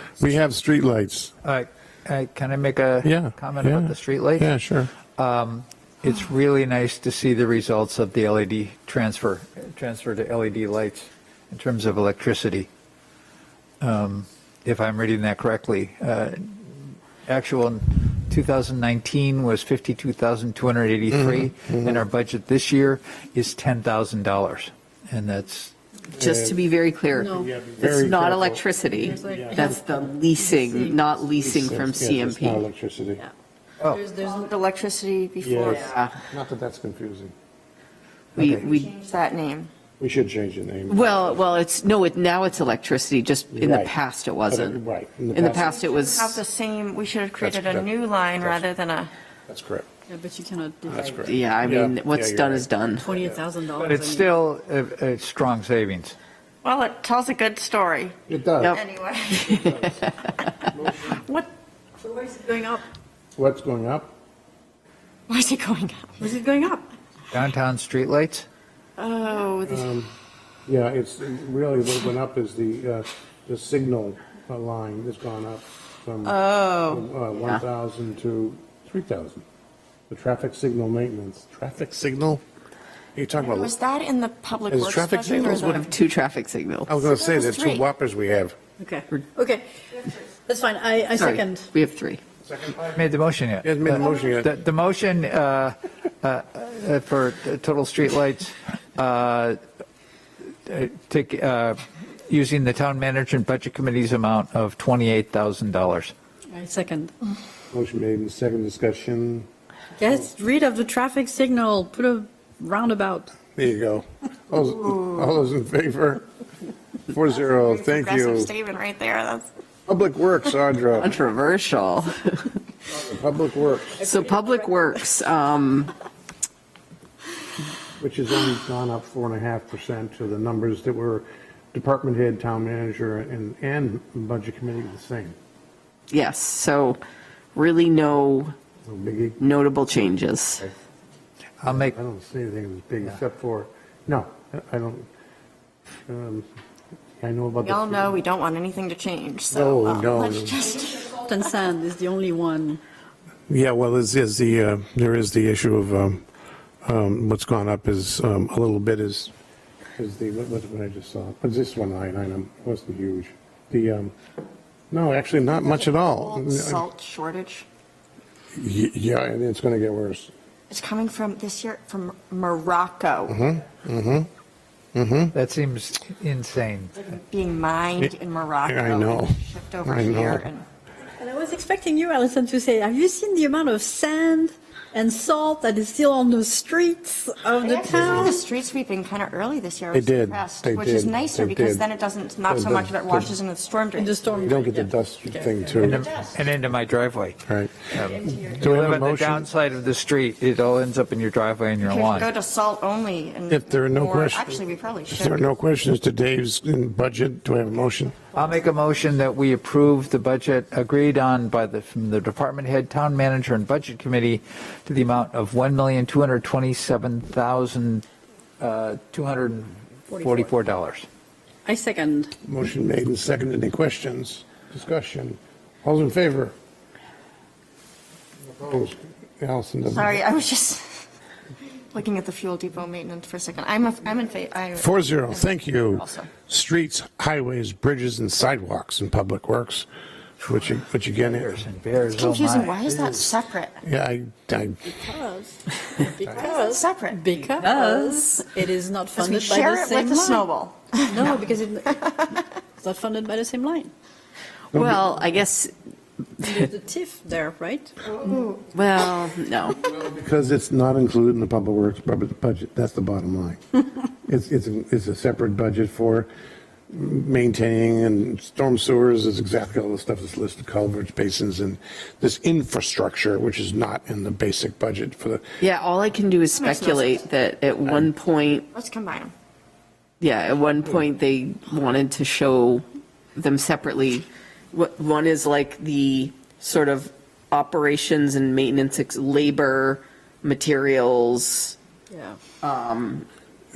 We have streetlights. Uh, uh, Can I make a Yeah. comment yeah. about the streetlight? Yeah, sure. It's really nice to see the results of the LED transfer, transfer to LED lights in terms of electricity. Um, If I'm reading that correctly, uh, actual in 2019 was 52,283, Mm-hmm. and our budget this year is $10,000. And that's, Just to be very clear, very it's not careful. electricity. That's the leasing, not leasing from Yeah, it's Not CMP. electricity. Oh. There's, there's electricity before. Yes. Not that that's Uh, confusing. We, Okay. we, Change that name. We should change the name. well, well, it's, no, it, now it's electricity, just in the Right. past it But it- wasn't. right. In the In the past- past it Have the was, same, we should have created That's- a that- new line that's- rather than a, That's correct. Yeah, but you cannot That's divide correct. yeah, I mean, Yeah, what's you're done right. is done. twenty-eight thousand dollars. but it's still a a strong savings. well, it tells a good story, It does. Yep. anyway. What, Why is it going up? What's going up? why is it going up? Why is it going up? Downtown streetlights? Oh, this- Yeah, it's really what went up is the, uh, the signal uh, line that's gone up from from, Oh. uh, 1,000 to 3,000. The traffic signal maintenance. Traffic signal? You're talking was that in the public Is works traffic budget or signals the? what- Oh, Two traffic signals. I was going to say, That was there's two three. whoppers we have. Okay, okay. That's fine. I, I Sorry, second. We have three. Made the motion yet? He hasn't made the motion yet. The, the motion uh, uh, uh, for total streetlights, uh, uh, take, uh, using the town manager and budget committee's amount of $28,000. I second. Motion made in the second discussion. Get rid of the traffic signal, put a roundabout. There you go. All those- all those in favor? Four zero, thank Progressive you. statement right there, that's. Public Works, Audra, Controversial. Public Works, So Public Works, um, which has only gone up four and a half percent to the numbers that were department head, town manager, and, and budget committee the same. yes, so really no No biggie. notable changes. I'll make, I don't see anything that's big except for, no, I don't, um, I know about We the. all know we don't want anything to change, so No, um, no, let's no. just, Salt and sand is the only one. Yeah, well, is, is the, uh, there is the issue of, um, um, what's gone up is, um, a little bit is, is the, what, what- what I just saw, was this one line item, it wasn't huge. The, um, no, actually, not much at all. Old salt shortage. Y- Yeah, and it's gonna get worse. It's coming from this year, from Mm-hmm. Morocco, Mm-hmm. that seems insane. being mined in Morocco. I know. and Shipped over I know. here and. And I was expecting you, Alison, to say, have you seen the amount of sand and salt that is still on the streets of They the actually started town? The street sweeping kind of early this year. I They was did. impressed, They Which is did. nicer They because did. then it doesn't, it's not They so did. much that They- washes into the storm In drain. the storm. You don't get the yeah. dust Okay. thing too, And and into my driveway. right? You Do we have live a on the motion? downside of the street, it all ends up in your driveway and your We should Go lawn. to salt only and. If there are no or- questions- Actually, we probably If there are should. no questions to Dave's budget, do I have a motion? I'll make a motion that we approve the budget agreed on by the, from the department head, town manager, and budget committee to the amount of uh, $1,227,244. I second. Motion made and seconded. Any questions? Discussion? All's in favor? Opposed? Allison doesn't. Sorry, I was just looking at the fuel depot maintenance for a second. I'm, a- I'm in favor. Four zero, thank you. Also. Streets, highways, bridges, and sidewalks in public works, which, which again, Bears is- and bears, oh Confusing, my. why is that separate? yeah, I, I, Because, It's separate. because it is not Because we funded by share it the with same the line. snowball. No, because it, it's not funded by the same line. Well, I guess, There's the TIF there, right? well, no. because it's not included in the public works bu- budget, that's the bottom line. It's, it's, it's a separate budget for maintaining and storm sewers is exactly all the stuff that's listed, culverts, basins, and this infrastructure, which is not in the basic budget for the, Yeah, all I can do is Makes no sense. speculate that at one point, Let's combine them. yeah, at one point, they wanted to show them separately. What, one is like the sort of operations and maintenance, ex- labor, materials, Yeah.